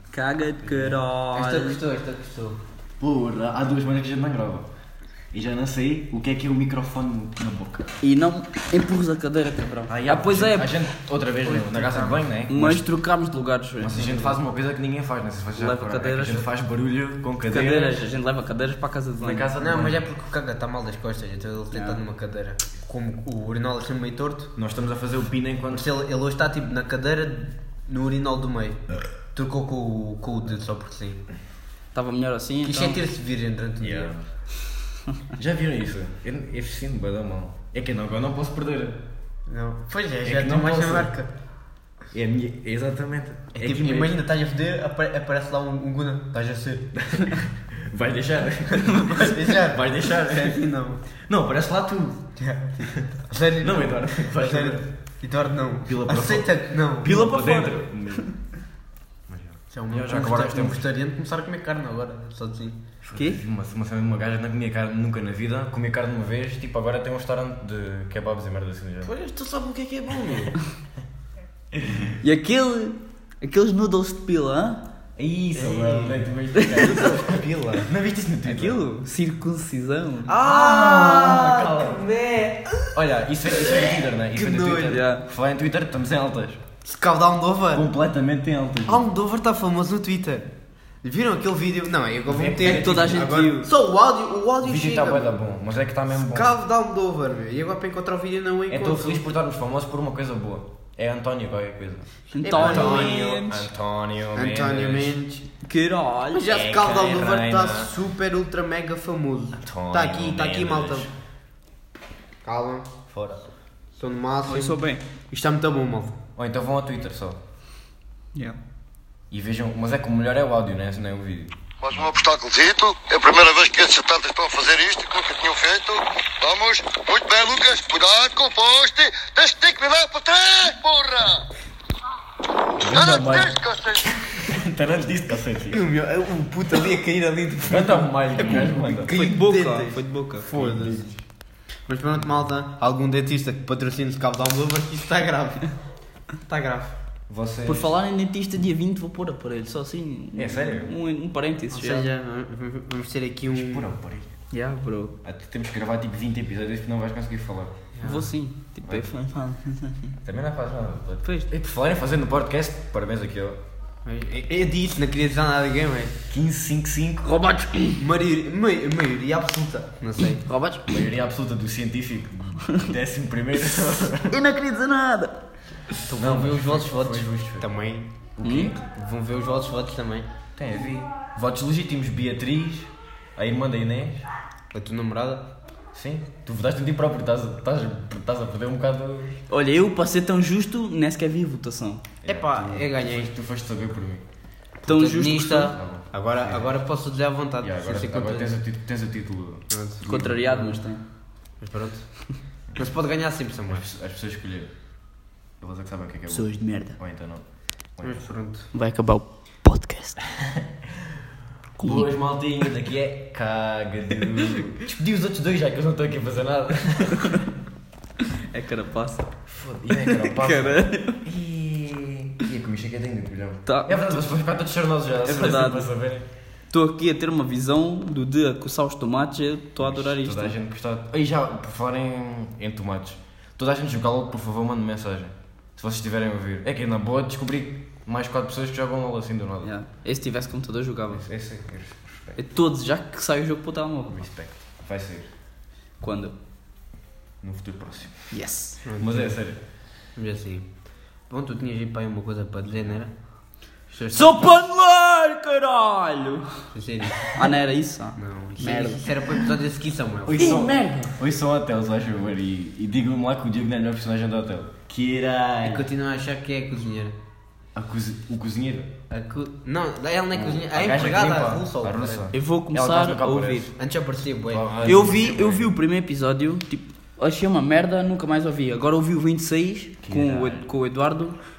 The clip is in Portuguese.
Caga de Esta caralho. gostou, esta gostou. porra, há duas semanas que já não grava. E já não sei o que é que é o microfone na boca. E não empurres a cadeira, cabrão. Ah, já, pois a é. gente- A gente, outra vez, né, na casa de banho, né? Mas trocámos de lugares. assim. Mas a gente faz uma coisa que ninguém faz, não sei se vocês já Leva repararam, é que cadeiras. A gente faz barulho com cadeiras. Cadeiras, a gente leva cadeiras para a casa de Na banho. casa de Não, banho. mas é porque o Caga está mal das costas, então ele tenta numa cadeira. Como o urinol é sempre meio torto, Nós estamos a fazer o pino enquanto. mas ele, ele hoje está tipo na cadeira, no urinol do meio. Trocou com o, com o dedo só porque sim. Estava melhor assim, Quis então... sentir-se virgem durante o Yeah. dia. já viram isso? Eu, eu sinto bem da mão. É que não, eu não posso perder. Não. Pois é, É já que estou não mais na posso. marca. É a minha. Exatamente. É É tipo, que mesmo. imagina, estás a foder, apare- aparece lá um, um Guna, estás a ser. Vais deixar. Já. Vais deixar. é? Sim, não. Não, parece lá tu. A Sério? Não, é Eduardo. A Vais Sério? Eduardo, não. Pila para Aceita que não. Pila Não. para dentro. Já, um, Já já um, acabaram os vegeta- um tempos. vegetariano começar a comer carne agora, só assim. Quê? Uma, uma cena de uma gaja que não comia carne nunca na vida, comia carne uma vez, tipo agora tem um restaurante de kebabs e merda assim. Já. Pois, tu sabes o que é que é bom, meu. E aquele... Aqueles noodles de pila, hã? É isso, mano. Pila. Não viste isso no Twitter? Aquilo? Circuncisão. Ah, Olha, isso é, isso é do Twitter, não é? Isso Que é do doido. Twitter. Yeah. Falar em Twitter, estamos em altas. Caudal um Dover. Tá Completamente em altas. um Alm Dover está famoso no Twitter. Viram aquele vídeo? Não, é eu vou meter. que toda a gente viu. Só o áudio, o O áudio vídeo chega. está bué da bom, mas é que está mesmo bom. Cavo Down um Dover, meu. E agora para encontrar o vídeo não o É encontro. tão feliz por estarmos famosos por uma coisa boa. É António qualquer coisa. António Mendes. António Mendes. António Mendes. Caralho. Mas já É se Cavo Down quem Dover está reina. super, ultra, mega famoso. António Está aqui, está aqui, Mendes. malta. Calma, Fora. estou no máximo. Oi, sou bem. Isto está muito bom, malta. Ou então vão ao Twitter só. Yeah. E vejam, mas é que o melhor é o áudio, né? não é o vídeo. Mais um obstáculozito. É a primeira vez que estes atletas estão a fazer isto, que nunca tinham feito. Vamos. Muito bem, Lucas. Cuidado com o poste. Tens que ter que virar para trás, porra! Não, não, tens que vocês- Tarante disse que aceito O meu, o puto ali a cair ali de Canta mais, que o gajo manda. Foi de boca. Foi de boca. Foda-se. Mas pronto, malta, algum dentista que patrocine o cabo da Almova, isto está grave. Está grave. Vocês. Por falar em dentista, dia 20 vou pôr aparelho. Só assim... É sério? Ah, Um, um parênteses. Ou já. seja, v- vamos ter aqui um. Por amor. Yeah, bro. Até Temos que gravar tipo 20 episódios que não vais conseguir falar. Vou sim. Tipo, é fã. Também não faz nada. Pois. E por falar em fazer no podcast, parabéns aqui ó. Eu, eu disse, É, não queria dizer nada a ninguém, mas. 1555, Roubados. Maioria, mai- maioria absoluta. Não sei. Roubados. maioria absoluta do científico, 11 primeiro. Eu não queria dizer nada. Então vão ver os vossos votos. Também. Hum? Vão ver os vossos votos também. Tem a ver. Votos legítimos, Beatriz, a irmã da Inês. A tua namorada. Sim, tu votaste em ti próprio, estás, a- estás, a- estás a perder um bocado. Olha, eu, para ser tão justo, nem sequer vi a votação. Epá, eu ganhei. Tá Tu foste saber por mim. Tão justo que Protagonista. sou. Agora, É. agora tá posso dizer à vontade. E agora, sem ser agora contra- tens, o título, tens o título. Contrariado, mas tem. Mas pronto. Não se pode ganhar sempre, Samuel. As, as pessoas escolheram. Elas é que sabem o que é que é bom. Pessoas de merda. Ou então não. Ou Mas então. pronto. Vai acabar o podcast. Boas maltinhas, aqui é cagadu. Despedi os outros dois já que eu não estou aqui a fazer nada. É carapaça. Foda-se. E é que não passa. Caralho. E e a comida que eu tenho de colhão. Tá. É É verdade, vocês vão ficar todos charnosos já. só verdade. Para saberem. Estou aqui a ter uma visão do de acossar os tomates. eu Estou a adorar isto. Toda a gente gostar. E já, por falar em, em tomates, toda a gente joga logo, por favor, mande mensagem. Se vocês estiverem a ouvir. É que na boa descobri mais 4 pessoas que jogam LOL assim do nada. Yeah. E se tivesse computador, jogava. Esse é respeito. É todos, já que sai o jogo para o telemóvel. Respect. Vai sair. Quando? No futuro próximo. Yes. Mas é sério. Mas assim. Bom, tu tinhas aí para aí uma coisa para dizer, não era? Sou Sou paneleiro, caralho! Sério? Ah, não era isso? Ah. Não, isso, é Merda. isso era para o episódio a seguir, Samuel. Oi, Ih, são, merda. Oi, são hotéis, acho favor. E, e digam-me lá que o Diogo não é o melhor personagem do hotel. Que E era. continuo a achar que é a cozinheira. A cozi- o cozinheiro. A co... Não, ela não é cozinheira. A gaja que empregada, limpa, a russa. ou A caralho. russa. Eu vou Ela começar quase nunca a ouvir. aparece. Antes aparecia, bué. Ah, Eu nunca vi, eu aparece. vi o primeiro episódio, tipo, achei uma merda, nunca mais ouvi. Agora ouvi o 26 com o, Ed- com o Eduardo